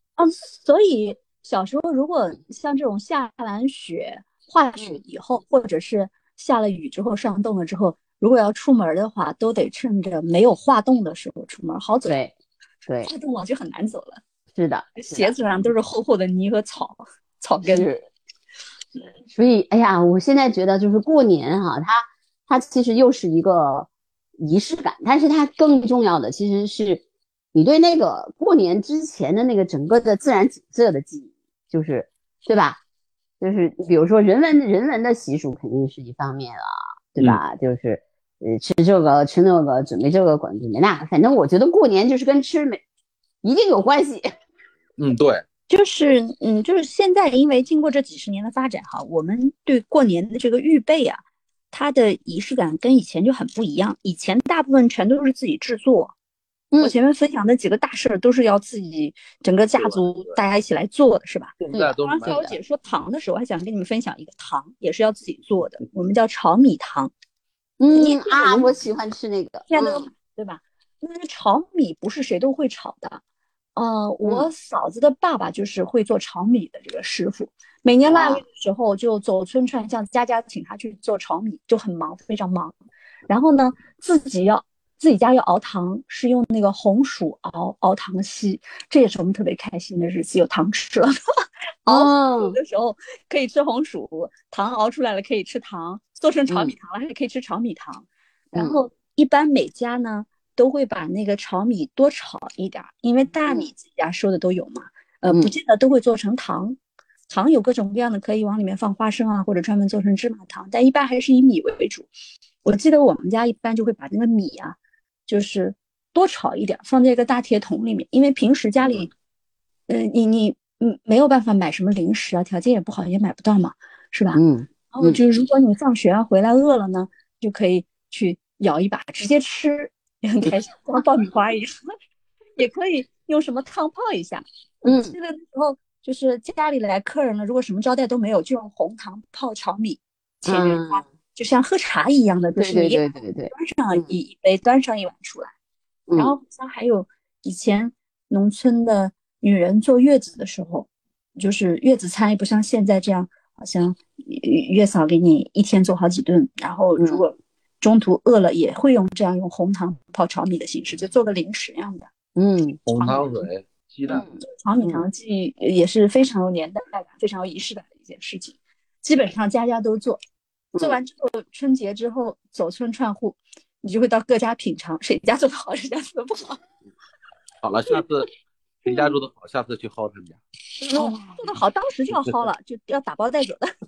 嗯，所以小时候如果像这种下完雪、化雪嗯以后，或者是下了雨之后上冻了之后，如果要出门的话，都得趁着没有化冻的时候出门，好走。对，对，化冻了就很难走了，是的，鞋子上都是厚厚的泥和草、草根。是。所以，哎呀，我现在觉得就是过年哈、它它其实又是一个仪式感，但是它更重要的其实是你对那个过年之前的那个整个的自然景色的记忆，就是对吧？就是比如说人文人文的习俗肯定是一方面了，对吧？就是呃吃这个吃那个，准备这个管准备那个，反正我觉得过年就是跟吃没一定有关系。嗯，对，就是嗯，就是现在，因为经过这几十年的发展哈，我们对过年的这个预备啊，它的仪式感跟以前就很不一样。以前大部分全都是自己制作，嗯我前面分享的几个大事儿都是要自己整个家族大家一起来做的，是吧？现在都刚是刚买小姐说糖的时候，我还想跟你们分享一个糖，也是要自己做的，我们叫炒米糖。 嗯啊，我喜欢吃那个。现在都嗯买，对吧？那个炒米不是谁都会炒的。呃，我嫂子的爸爸就是会做炒米的这个师傅，每年腊月的时候就走村串巷，家家请他去做炒米，就很忙，非常忙。然后呢，自己要自己家要熬糖，是用那个红薯熬熬糖稀，这也是我们特别开心的日子，有糖吃了。熬哦煮，的时候可以吃红薯，糖熬出来了可以吃糖，做成炒米嗯糖了还可以吃炒米糖。然嗯后一般每家呢都会把那个炒米多炒一点儿，因为大米自己家收的都有嘛，呃，嗯不见得都会做成糖。糖有各种各样的，可以往里面放花生啊，或者专门做成芝麻糖，但一般还是以米为主。我记得我们家一般就会把那个米啊，就是多炒一点，放在一个大铁桶里面，因为平时家里，嗯、呃，你你嗯没有办法买什么零食啊，条件也不好，也买不到嘛，是吧？嗯然后就是如果你放学啊回来饿了呢，就可以去舀一把直接吃，也很开心，像爆米花一样。 也可以用什么烫泡一下。嗯记得那时候就是家里来客人了，如果什么招待都没有，就用红糖泡炒米，请人家、嗯就像喝茶一样的，就对是对你对对对，端上一一杯，端上一碗出来。嗯然后好像还有以前农村的女人坐月子的时候，就是月子餐也不像现在这样，好像呃月嫂给你一天做好几顿，然后如果中途饿了，也会用这样用红糖泡炒米的形式，就做个零食一样的。嗯红糖水、鸡蛋，嗯炒米糖记忆也是非常有年代感、非常有仪式感的一件事情，基本上家家都做。做完之后，春节之后走村串户，你就会到各家品尝谁家做的好，谁家做的不好。好了，下次谁家住的好，下次去薅他们家。做的好，当时就要薅了，就要打包带走的。